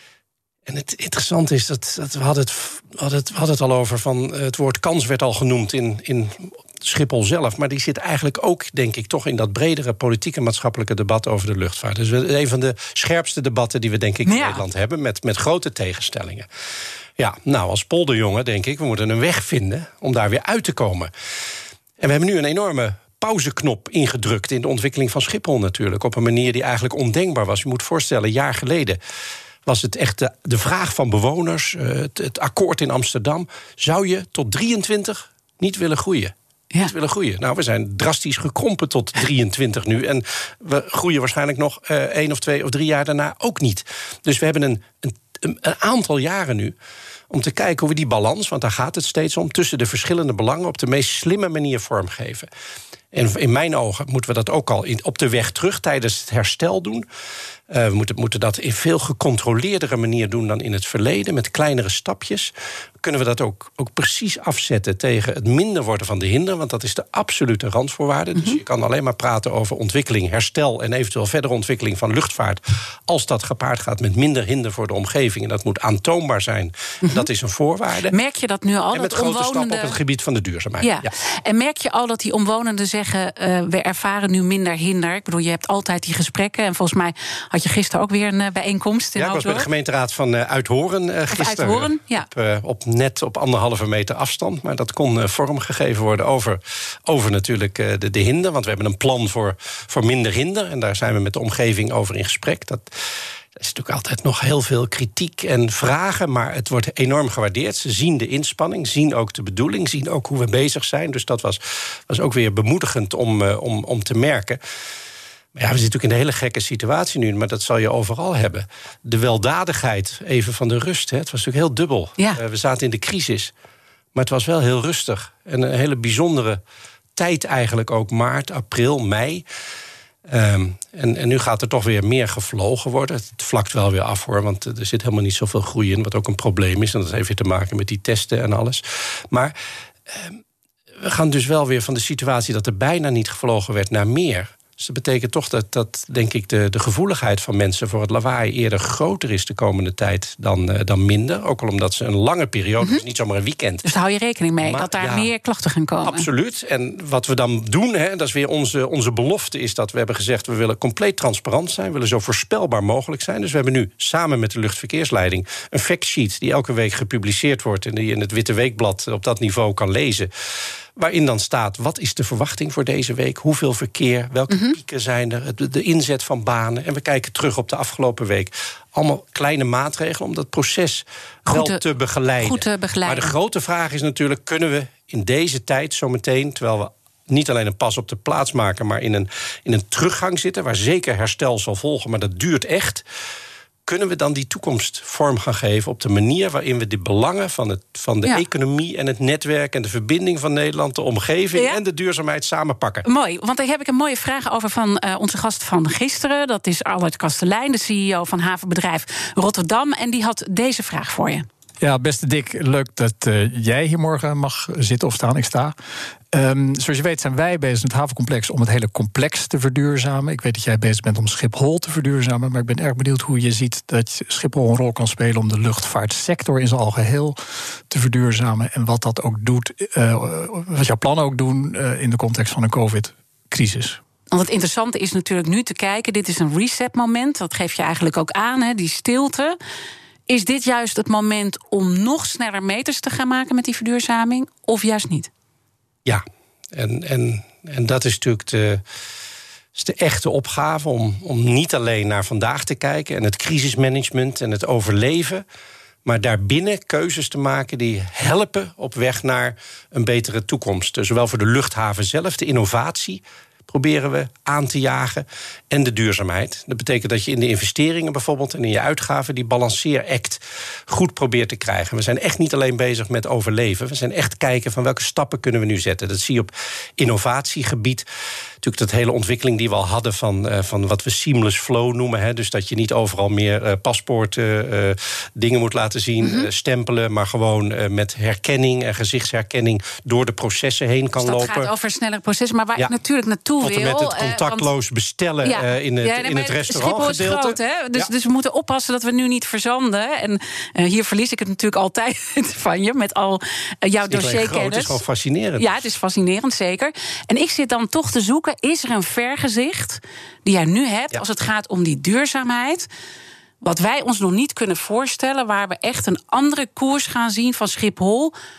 En het interessante is dat, dat we, hadden het, hadden het, hadden het al over van het woord kans werd al genoemd in, in Schiphol zelf. Maar die zit eigenlijk ook, denk ik, toch in dat bredere politieke maatschappelijke debat over de luchtvaart. Dus een van de scherpste debatten die we, denk ik, in ja. Nederland hebben. Met, met grote tegenstellingen. Ja, nou, als polderjongen denk ik, we moeten een weg vinden om daar weer uit te komen. En we hebben nu een enorme pauzeknop ingedrukt in de ontwikkeling van Schiphol natuurlijk. Op een manier die eigenlijk ondenkbaar was. Je moet voorstellen, een jaar geleden was het echt de, de vraag van bewoners, het, het akkoord in Amsterdam. Zou je tot 23 niet willen groeien? Ja. Willen groeien. Nou, we zijn drastisch gekrompen tot 23 nu. En we groeien waarschijnlijk nog uh, één of twee of drie jaar daarna ook niet. Dus we hebben een, een, een aantal jaren nu om te kijken hoe we die balans, want daar gaat het steeds om, tussen de verschillende belangen op de meest slimme manier vormgeven. En in mijn ogen moeten we dat ook al in, op de weg terug tijdens het herstel doen. Uh, we moeten, moeten dat in veel gecontroleerdere manier doen dan in het verleden, met kleinere stapjes. Kunnen we dat ook, ook precies afzetten tegen het minder worden van de hinder? Want dat is de absolute randvoorwaarde. Dus mhm. je kan alleen maar praten over ontwikkeling, herstel en eventueel verdere ontwikkeling van luchtvaart. Als dat gepaard gaat met minder hinder voor de omgeving. En dat moet aantoonbaar zijn. Mhm. Dat is een voorwaarde. Merk je dat nu al? En met grote omwonenden... stappen op het gebied van de duurzaamheid. Ja. En merk je al dat die omwonenden zeggen: uh, we ervaren nu minder hinder? Ik bedoel, je hebt altijd die gesprekken. En volgens mij had je gisteren ook weer een eh, bijeenkomst. In ja, ik was bij de gemeenteraad van uh, Uithoren uh, gisteren. Uithoren, ja. Op, op, net op anderhalve meter afstand. Maar dat kon vormgegeven worden over, over natuurlijk de, de hinder. Want we hebben een plan voor, voor minder hinder. En daar zijn we met de omgeving over in gesprek. Dat, er is natuurlijk altijd nog heel veel kritiek en vragen, maar het wordt enorm gewaardeerd. Ze zien de inspanning, zien ook de bedoeling, zien ook hoe we bezig zijn. Dus dat was, was ook weer bemoedigend om, om, om te merken. Maar ja, we zitten natuurlijk in een hele gekke situatie nu, maar dat zal je overal hebben. De weldadigheid, even van de rust. Hè. Het was natuurlijk heel dubbel. Ja. Uh, we zaten in de crisis, maar het was wel heel rustig. En een hele bijzondere tijd eigenlijk ook, maart, april, mei. Um, en, en, nu gaat er toch weer meer gevlogen worden. Het vlakt wel weer af hoor, want er zit helemaal niet zoveel groei in, wat ook een probleem is. En dat heeft weer te maken met die testen en alles. Maar um, we gaan dus wel weer van de situatie dat er bijna niet gevlogen werd naar meer. Dus dat betekent toch dat, dat denk ik, de, de gevoeligheid van mensen voor het lawaai eerder groter is de komende tijd dan, uh, dan minder. Ook al omdat ze een lange periode, mm dus niet zomaar een weekend. Dus daar hou je rekening mee dat daar meer klachten gaan komen. Absoluut. En wat we dan doen, hè, dat is weer onze, onze belofte, is dat we hebben gezegd: we willen compleet transparant zijn, we willen zo voorspelbaar mogelijk zijn. Dus we hebben nu samen met de luchtverkeersleiding een factsheet die elke week gepubliceerd wordt en die je in het Witte Weekblad op dat niveau kan lezen. Waarin dan staat, wat is de verwachting voor deze week? Hoeveel verkeer? Welke mhm. pieken zijn er? De, inzet van banen. En we kijken terug op de afgelopen week. Allemaal kleine maatregelen om dat proces wel te, begeleiden. Goed te begeleiden. Maar de grote vraag is natuurlijk, kunnen we in deze tijd zometeen... terwijl we niet alleen een pas op de plaats maken, maar in een, in een teruggang zitten, waar zeker herstel zal volgen, maar dat duurt echt kunnen we dan die toekomst vorm gaan geven op de manier waarin we de belangen van, het, van de economie en het netwerk en de verbinding van Nederland, de omgeving en de duurzaamheid samenpakken? Mooi, want daar heb ik een mooie vraag over van uh, onze gast van gisteren. Dat is Albert Kastelein, de CEO van havenbedrijf Rotterdam. En die had deze vraag voor je. Ja, beste Dick, leuk dat uh, jij hier morgen mag zitten of staan. Ik sta. Um, zoals je weet zijn wij bezig met het havencomplex om het hele complex te verduurzamen. Ik weet dat jij bezig bent om Schiphol te verduurzamen. Maar ik ben erg benieuwd hoe je ziet dat Schiphol een rol kan spelen om de luchtvaartsector in zijn algeheel te verduurzamen. En wat dat ook doet, uh, wat jouw plannen ook doen uh, in de context van een COVID-crisis. Want het interessante is natuurlijk nu te kijken. Dit is een reset-moment. Dat geef je eigenlijk ook aan, hè, die stilte. Is dit juist het moment om nog sneller meters te gaan maken met die verduurzaming? Of juist niet? Ja, en, en, en dat is natuurlijk de, de echte opgave om, om niet alleen naar vandaag te kijken en het crisismanagement en het overleven, maar daarbinnen keuzes te maken die helpen op weg naar een betere toekomst. Zowel voor de luchthaven zelf, de innovatie, proberen we aan te jagen. En de duurzaamheid. Dat betekent dat je in de investeringen bijvoorbeeld en in je uitgaven die balanceeract goed probeert te krijgen. We zijn echt niet alleen bezig met overleven. We zijn echt kijken van welke stappen kunnen we nu zetten. Dat zie je op innovatiegebied natuurlijk dat hele ontwikkeling die we al hadden van, uh, van wat we seamless flow noemen. Hè, dus dat je niet overal meer uh, paspoorten, uh, dingen moet laten zien, mm -hmm. stempelen, maar gewoon met herkenning en gezichtsherkenning door de processen heen kan dus dat lopen. Het gaat over snellere processen, maar waar ja. ik natuurlijk naartoe met het contactloos want, bestellen ja. in het, ja, nee, in het restaurant. is groot, hè? Dus, dus we moeten oppassen dat we nu niet verzanden. En hier verlies ik het natuurlijk altijd van je met al jouw dossierkennis. Het is gewoon fascinerend. Ja, het is fascinerend, zeker. En ik zit dan toch te zoeken is er een vergezicht die jij nu hebt als het gaat om die duurzaamheid? Wat wij ons nog niet kunnen voorstellen, waar we echt een andere koers gaan zien van Schiphol